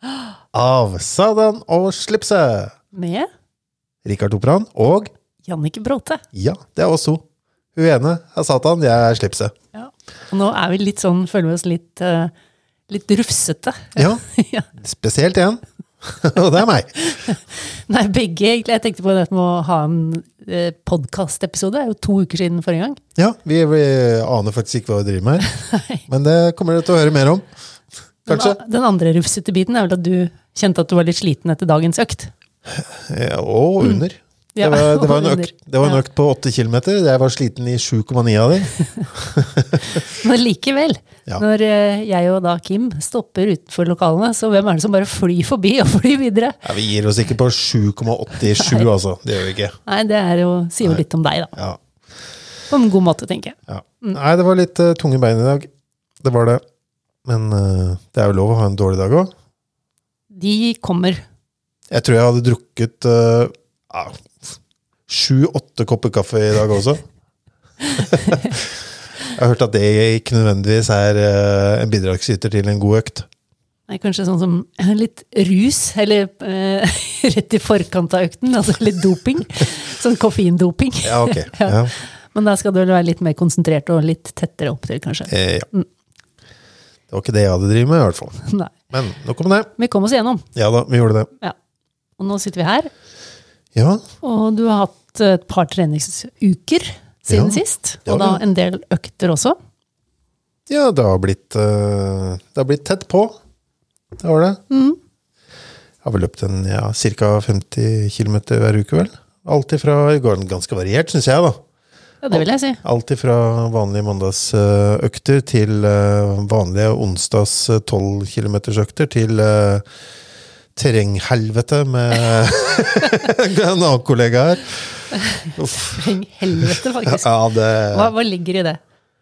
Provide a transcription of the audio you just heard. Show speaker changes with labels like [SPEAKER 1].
[SPEAKER 1] av Sadan og Slipset.
[SPEAKER 2] Med
[SPEAKER 1] Rikard Topran og
[SPEAKER 2] Jannicke Bråte.
[SPEAKER 1] ja, det er oss to. Hun ene er Satan, jeg er Slipset.
[SPEAKER 2] Og nå er vi litt sånn, føler vi oss litt, eh, litt rufsete.
[SPEAKER 1] Ja,
[SPEAKER 2] Ja.
[SPEAKER 1] spesielt én. og det er meg.
[SPEAKER 2] Nei, begge egentlig. Jeg tenkte på det med å ha en eh, podkastepisode. Det er jo to uker siden forrige gang.
[SPEAKER 1] Ja, vi, vi aner faktisk ikke hva vi driver med, her. men det kommer dere til å høre mer om.
[SPEAKER 2] Den,
[SPEAKER 1] Kanskje.
[SPEAKER 2] a- den andre rufsete biten er vel at du kjente at du var litt sliten etter dagens økt.
[SPEAKER 1] Ja, og under. Det
[SPEAKER 2] Mm. Ja,
[SPEAKER 1] var, det, var en
[SPEAKER 2] og under.
[SPEAKER 1] økt, det var en
[SPEAKER 2] Ja.
[SPEAKER 1] økt på åtte kilometer. Jeg var sliten i 7,9 av dem.
[SPEAKER 2] Men likevel,
[SPEAKER 1] Ja.
[SPEAKER 2] når eh, jeg og da Kim stopper utenfor lokalene, så hvem er det som bare flyr forbi og flyr videre?
[SPEAKER 1] Ja, vi gir oss ikke på 7,87, altså. Det gjør vi ikke.
[SPEAKER 2] Nei, det er jo, sier jo litt om deg, da.
[SPEAKER 1] Ja.
[SPEAKER 2] På en god måte, tenker jeg.
[SPEAKER 1] Ja. Nei, det var litt eh, tunge bein i dag. Det var det. Men eh, det er jo lov å ha en dårlig dag òg.
[SPEAKER 2] De kommer.
[SPEAKER 1] Jeg tror jeg hadde drukket eh, ja, sju-åtte kopper kaffe i dag også. jeg har hørt at det ikke nødvendigvis er eh, en bidragsyter til en god økt.
[SPEAKER 2] Nei, kanskje sånn som litt rus, eller eh, rett i forkant av økten. Altså litt doping. Sånn koffeindoping.
[SPEAKER 1] Ja, ok.
[SPEAKER 2] Ja.
[SPEAKER 1] Ja.
[SPEAKER 2] Men da skal du vel være litt mer konsentrert og litt tettere opp til, kanskje.
[SPEAKER 1] Eh, ja. Det var ikke det jeg hadde drevet med, i hvert fall.
[SPEAKER 2] Nei.
[SPEAKER 1] Men nok om det.
[SPEAKER 2] Vi kom oss gjennom.
[SPEAKER 1] Ja da, vi gjorde det.
[SPEAKER 2] Ja. Og nå sitter vi her,
[SPEAKER 1] Ja,
[SPEAKER 2] og du har hatt et par treningsuker siden
[SPEAKER 1] Ja.
[SPEAKER 2] sist.
[SPEAKER 1] Ja,
[SPEAKER 2] Og da
[SPEAKER 1] ja.
[SPEAKER 2] en del økter også.
[SPEAKER 1] ja det, har blitt, eh, det har blitt tett på. Det var det.
[SPEAKER 2] Mm.
[SPEAKER 1] Jeg har vel løpt en ja, ca. 50 km hver uke, vel. Alt ifra i går ganske variert, syns jeg, da.
[SPEAKER 2] Ja, det vil jeg si.
[SPEAKER 1] Alt ifra vanlige mandagsøkter til eh, vanlige onsdags eh, 12 km-økter til eh, terrenghelvete med en annen kollega her. Uff.
[SPEAKER 2] Helvete, faktisk.
[SPEAKER 1] Ja, det,
[SPEAKER 2] Hva, hva ligger i det?